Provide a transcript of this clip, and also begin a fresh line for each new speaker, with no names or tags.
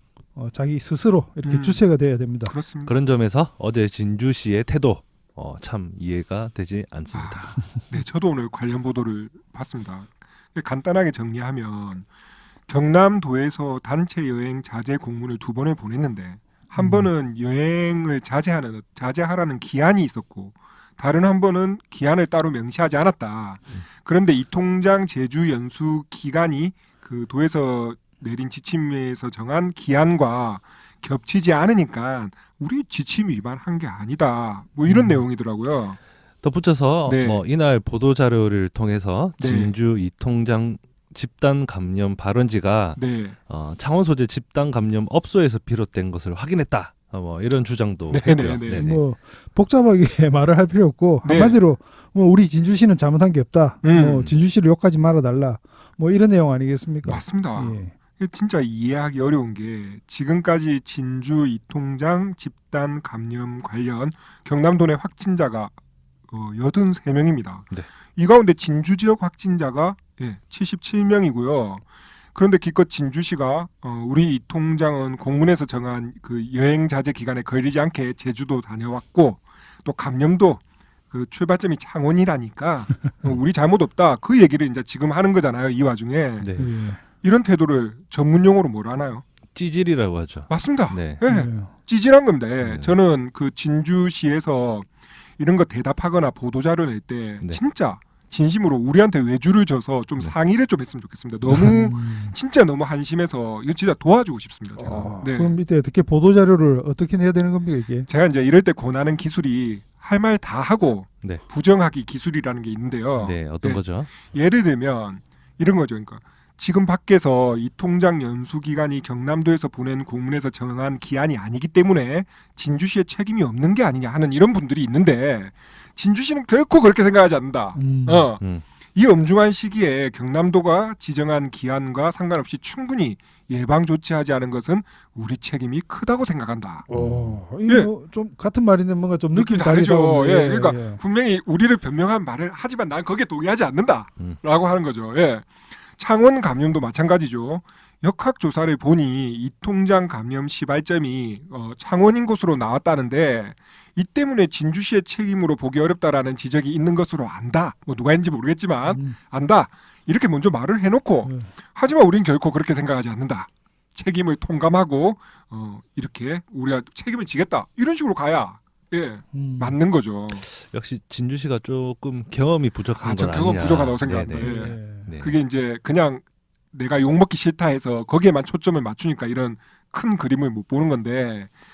어, 자기 스스로 이렇게
음.
주체가 돼야 됩니다.
그렇습니다.
그런 점에서 어제 진주 씨의 태도 어, 참 이해가 되지 않습니다.
아, 네, 저도 오늘 관련 보도를 봤습니다. 간단하게 정리하면 경남도에서 단체 여행 자제 공문을 두 번을 보냈는데 한
음.
번은 여행을 자제하는 자제하라는 기한이 있었고 다른 한 번은 기한을 따로 명시하지 않았다. 그런데 이 통장 제주 연수 기간이 그 도에서 내린 지침에서 정한 기한과 겹치지 않으니까 우리 지침 위반한 게 아니다. 뭐 이런
음.
내용이더라고요.
덧붙여서
네.
뭐 이날 보도 자료를 통해서
네.
진주 이통장 집단 감염 발원지가
네.
어, 창원 소재 집단 감염 업소에서 비롯된 것을 확인했다. 어, 뭐 이런 주장도
네,
했고요.
네, 네.
네네.
뭐 복잡하게 말을 할 필요 없고
네.
한마디로 뭐 우리 진주시는 잘못한 게 없다.
음.
뭐 진주시를 욕하지 말아 달라. 뭐 이런 내용 아니겠습니까?
맞습니다.
예.
진짜 이해하기 어려운 게 지금까지 진주 이통장 집단 감염 관련 경남도 내 확진자가 어, 83명입니다.
네.
이 가운데 진주 지역 확진자가 예, 77명이고요. 그런데 기껏 진주시가 어, 우리 이통장은 공문에서 정한 그 여행 자제 기간에 걸리지 않게 제주도 다녀왔고 또 감염도 그 출발점이 창원이라니까 어, 우리 잘못 없다 그 얘기를 이제 지금 하는 거잖아요 이 와중에
네.
예.
이런 태도를 전문 용어로 뭐라 하나요?
찌질이라고 하죠.
맞습니다.
네.
예,
네.
찌질한. 예,
네.
저는 그 진주시에서 이런 거 대답하거나 보도 자료 낼 때
네.
진짜 진심으로 우리한테 외주를 줘서 좀
네.
상의를 좀 했으면 좋겠습니다. 너무
음.
진짜 너무 한심해서 이거 진짜 도와주고 싶습니다. 제가.
아,
네.
그럼 밑에 어떻게 보도 자료를 어떻게 내야 되는 겁니까 이게?
제가 이제 이럴 때 권하는 기술이 할 말 다 하고
네.
부정하기 기술이라는 게 있는데요.
네, 어떤
네.
거죠?
예를 들면 이런 거죠. 그러니까 지금 밖에서 이 통장 연수 기간이 경남도에서 보낸 공문에서 정한 기한이 아니기 때문에 진주시의 책임이 없는 게 아니냐 하는 이런 분들이 있는데 진주시는 결코 그렇게 생각하지 않는다.
음.
어,
음.
이 엄중한 시기에 경남도가 지정한 기한과 상관없이 충분히 예방 조치하지 않은 것은 우리 책임이 크다고 생각한다.
어,
예.
이거 좀 같은 말인데 뭔가 좀 느낌이
다르죠.
다르죠.
예, 그러니까 분명히 우리를 변명한 말을 하지만 난 거기에 동의하지 않는다라고
음.
하는 거죠. 예. 창원 감염도 마찬가지죠. 역학 조사를 보니 이 통장 감염 시발점이 어, 창원인 것으로 나왔다는데 이 때문에 진주시의 책임으로 보기 어렵다라는 지적이 있는 것으로 안다. 뭐 누가 했는지 모르겠지만
음.
안다. 이렇게 먼저 말을 해놓고
네.
하지만 우린 결코 그렇게 생각하지 않는다. 책임을 통감하고 어, 이렇게 우리가 책임을 지겠다. 이런 식으로 가야 예
음.
맞는 거죠.
역시 진주시가 조금 경험이 부족한
아, 저
건
경험
아니냐.
부족하다고 생각합니다.
네네.
예.
예.
네.
그게 이제 그냥 내가 욕 먹기 싫다 해서 거기에만 초점을 맞추니까 이런 큰 그림을 못 보는 건데